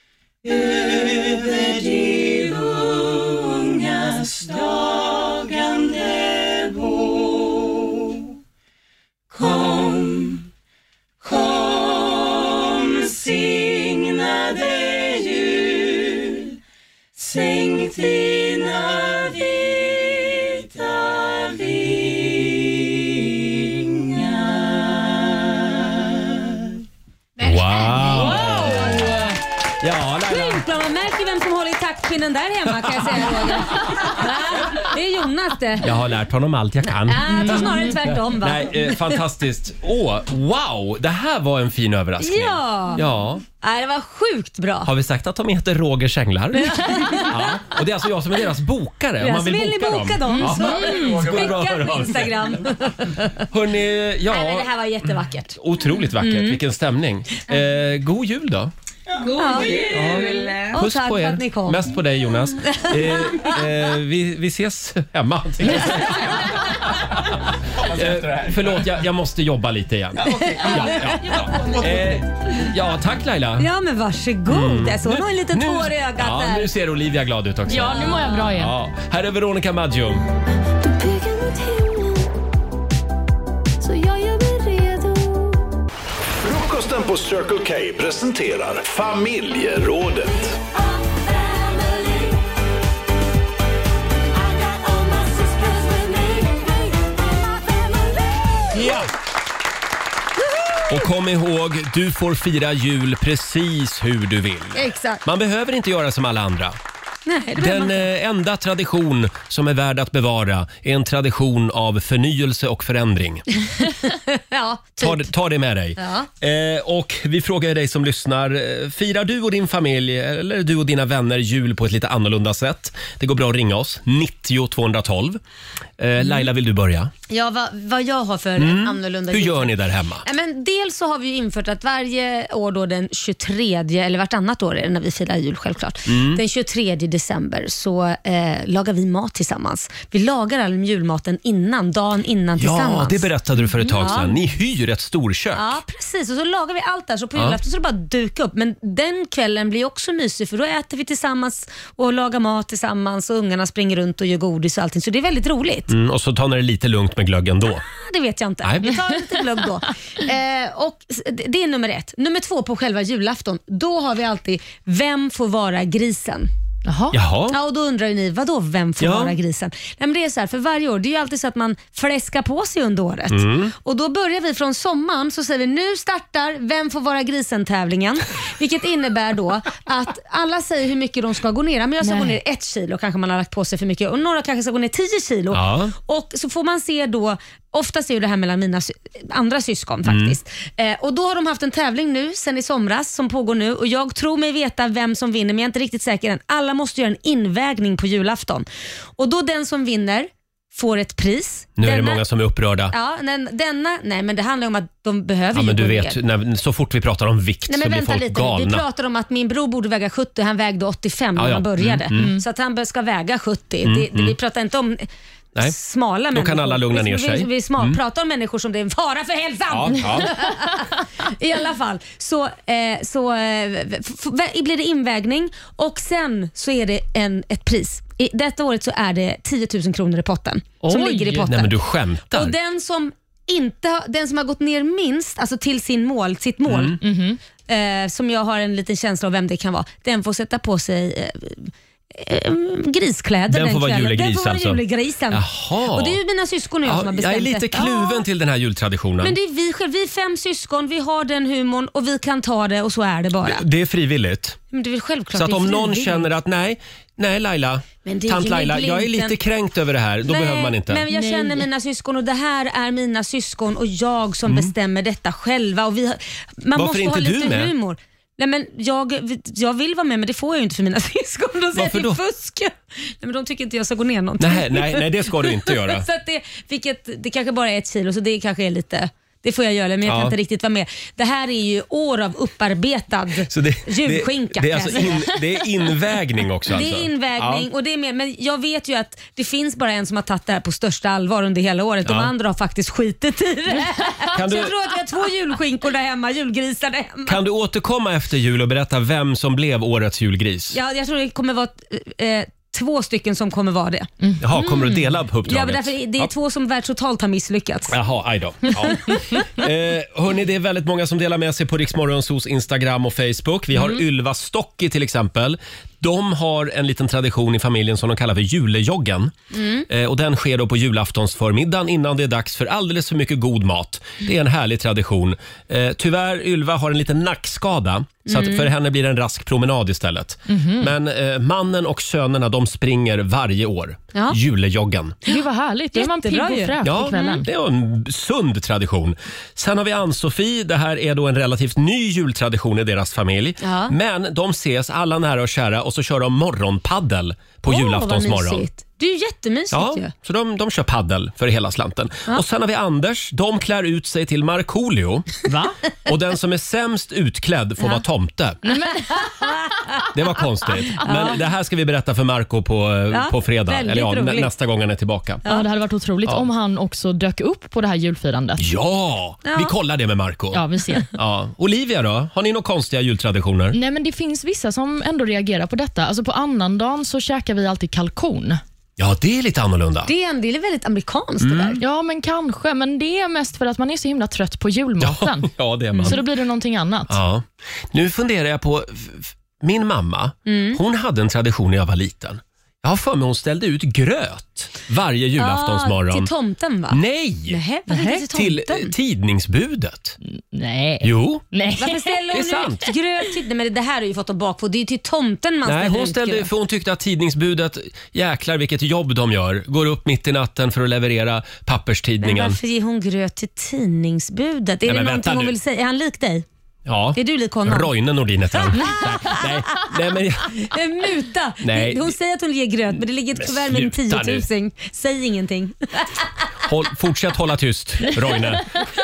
det jul Sänk dina vita vingar Wow! Ja, Laila. Sjukt bra, man märker vem som håller i taktpinnen där hemma kan jag säga Roger. Va? Det är Jonas det. Jag har lärt honom allt jag kan. Ah, det var snarare tvärtom va? Nej, eh, fantastiskt. Åh, wow! Det här var en fin överraskning. Ja. ja. Nej, det var sjukt bra. Har vi sagt att de heter Rogers Änglar? ja. Och det är alltså jag som är deras bokare. Om man vill, vill ni boka dem, så Ja. Så går det bra att skicka höra på av sig. Instagram. Hörrni, ja. Nej, men det här var jättevackert. Otroligt vackert. Mm. Vilken stämning. Eh, god jul då. God jul. Och Puss tack på för er. att ni kom. Mest på dig Jonas. Eh, eh, vi, vi ses hemma. Eh, förlåt, jag, jag måste jobba lite igen. Ja, ja. Eh, ja, tack Laila. Ja men varsågod. Alltså, Mm. Jag såg Nu- nog en liten tår i ögat Ja, där. nu ser Olivia glad ut också. Ja, nu mår jag bra igen. Ja. Här är Veronica Maggio. Så jag gör mig redo Frukosten på Circle K presenterar familjerådet. Ja. Och kom ihåg, du får fira jul precis hur du vill. Exakt. Man behöver inte göra som alla andra. Nej, det behöver Den man eh, enda tradition som är värd att bevara är en tradition av förnyelse och förändring. Ja, typ. Ta, det- ta det med dig. Ja. Eh, och vi frågar dig som lyssnar, eh, firar du och din familj eller du och dina vänner jul på ett lite annorlunda sätt? Det går bra att ringa oss, 90 212. Mm. Eh, Laila, vill du börja? Ja, vad, vad jag har för Mm. annorlunda Hur jul. gör ni där hemma? Ja, men dels så har vi ju infört att varje år då den 23, eller vartannat år är det när vi firar jul självklart. Mm. Den 23 december så eh, lagar vi mat tillsammans. Vi lagar all julmaten innan, dagen innan Ja, tillsammans. det berättade du för ett tag Ja. sedan. Ni hyr ett storkök. Ja, precis. Och så lagar vi allt där, så på Ja. julafton så är det bara att duka upp. Men den kvällen blir också mysig, för då äter vi tillsammans och lagar mat tillsammans och ungarna springer runt och gör godis och allting. Så det är väldigt roligt. Mm, och så tar ni det lite lugnt med glöggen då. Det vet jag inte. Nej. Vi tar lite glögg då. Eh, och s- det- det är nummer ett. Nummer två på själva julafton, då har vi alltid Vem får vara grisen? Jaha. Jaha. Ja, och då undrar ju ni, vadå vem får Ja. vara grisen? Nej, men det är så här, för varje år, det är ju alltid så att man fläskar på sig under året. Mm. Och då börjar vi från sommaren, så säger vi nu startar Vem får vara grisen-tävlingen. Vilket innebär då att alla säger hur mycket de ska gå ner. Ja, Men jag ska Nej. gå ner ett kilo kanske man har lagt på sig för mycket och några kanske ska gå ner 10 kilo. Ja. Och så får man se då, oftast är ju det här mellan mina sy- andra syskon Mm. faktiskt. Eh, och då har de haft en tävling nu sen i somras som pågår nu och jag tror mig veta vem som vinner men jag är inte riktigt säker än. Alla måste göra en invägning på julafton. Och då den som vinner får ett pris. Nu är det Denna- många som är upprörda. Ja, den, denna, nej men det handlar ju om att de behöver Ja, ju men du gå vet, ner. när, så fort vi pratar om vikt Nej, så men blir vänta folk lite. Vi galna. pratar om att min bror borde väga 70, han vägde 85 Ja, när ja. han började. Mm, mm. Så att han bör- ska väga 70. Mm, det, det, Vi mm. pratar inte om Nej. smala Då kan människor. alla lugna vi, ner sig. Vi, vi smal, Mm. pratar om människor som det är en fara för hälsan. Ja, I alla fall så, eh, så eh, f- f- blir det invägning och sen så är det en, ett pris. I, detta året så är det 10 000 kronor i potten som ligger i potten. Nej, men du skämtar. Och den som, inte, har- den som har gått ner minst, alltså till sin mål, sitt mål, Mm. eh, som jag har en liten känsla av vem det kan vara, den får sätta på sig eh, eh, griskläder Den får vara kvällen. julegris den får vara alltså. julegrisen. Jaha. Och det är ju mina syskon och jag som har Ja, bestämt jag är lite detta. kluven till den här jultraditionen. Men det är vi själva, vi är fem syskon, vi har den humorn och vi kan ta det och så är det bara. Det är frivilligt. Men det är väl självklart Så att det är om någon frivilligt. känner att nej, nej Laila, Men det är tant ju Laila, jag är glimten. lite kränkt över det här, då behöver man inte. Men jag känner mina syskon och det här är mina syskon och jag som bestämmer detta själva. Och vi, har- man Mm. Varför måste är ha inte du lite med? humor. Nej, men jag, jag vill vara med men det får jag ju inte för mina syskon. De säger att det Varför är då? fusk. Nej, men de tycker inte jag ska gå ner någonting. Nej, nej, nej, det ska du inte göra. så att det, vilket, det kanske bara är ett kilo så det kanske är lite det får jag göra, men jag kan Ja. inte riktigt vara med. Det här är ju år av upparbetad Så det, julskinka. Det, det, är kan alltså jag säga. in, det är invägning också. Alltså. Det är Ja. invägning och det är mer, men jag vet ju att det finns bara en som har tagit det här på största allvar under hela året. De Ja. andra har faktiskt skitit i det. Kan Så du- jag tror att vi har två julskinkor där hemma, julgrisar där hemma. Kan du återkomma efter jul och berätta vem som blev årets julgris? Ja, jag tror det kommer vara eh, två stycken som kommer vara det. Jaha, kommer du dela på Mm. Ja, men uppdraget? därför det är Mm. Ja. två som världstotalt har misslyckats. Jaha, aj då. Ja. eh, hörni, det är väldigt många som delar med sig på Riksmorgonsos Instagram och Facebook. Vi har Mm. Ylva Stocki till exempel. De har en liten tradition i familjen som de kallar för julejoggen. Mm. Eh, och den sker då på julaftonsförmiddagen innan det är dags för alldeles för mycket god mat. Det är en härlig tradition. Eh, tyvärr, Ylva har en liten nackskada så att Mm. för henne blir det en rask promenad istället. Mhm. Men eh, mannen och sönerna de springer varje år. Ja. Julejoggen. Gud vad härligt, då är man pigg Jättebra och ju. fräsch på Ja, mm, kvällen. det är en sund tradition. Sen har vi Ann-Sofie. Det här är då en relativt ny jultradition i deras familj. Ja. Men de ses alla nära och kära och så kör de morgonpaddel på Åh, vad julaftonsmorgon. mysigt. Det är ju jättemysigt Ja, ju. så de, de kör paddel för hela slanten. Ja. Och sen har vi Anders. De klär ut sig till Markoolio. Va? Och den som är sämst utklädd får Ja. vara tomte. Det var konstigt. Men det här ska vi berätta för Marco på, eh, Ja, på fredag. väldigt Eller ja, nä- roligt. nästa gång han är tillbaka. Ja, det hade varit otroligt Ja. om han också dök upp på det här julfirandet. Ja, Ja. vi kollar det med Marco Ja, vi ser. Ja. Olivia då? Har ni några konstiga jultraditioner? Nej, men det finns vissa som ändå reagerar på detta. Alltså på annandagen så käkar vi alltid kalkon. Ja, det är lite annorlunda. Det är, det är väldigt amerikanskt det Mm. där. Ja, men kanske. Men det är mest för att man är så himla trött på julmaten. Ja, det är man. Så då blir det någonting annat. Ja. Nu funderar jag på, f- f- min mamma, hon hade en tradition när jag var liten. Jag har för mig hon ställde ut gröt varje Ah, julaftonsmorgon. till tomten va? Nej! Nähä, varför till inte till tomten? eh, tidningsbudet. Nej. Jo. Nej. Varför ställer Det är hon sant. ut gröt? till- Nej, men det här har ju fått att bak på. Det är ju till tomten man Nej, ställer hon ut ställde, gröt. för hon tyckte att tidningsbudet, jäklar vilket jobb de gör. Går upp mitt i natten för att leverera Men papperstidningen. varför ger hon gröt till tidningsbudet? Är Nej, det men vänta någonting hon nu. vill säga? Är han lik dig? Ja. Är du lik honom? Roine Nordin heter han. nej, nej, men, Eh, Muta! Nej. Hon säger att hon ger gröt, men det ligger Men ett kuvert med en sluta nu. 10 000. Säg ingenting. håll, fortsätt hålla tyst, Roine.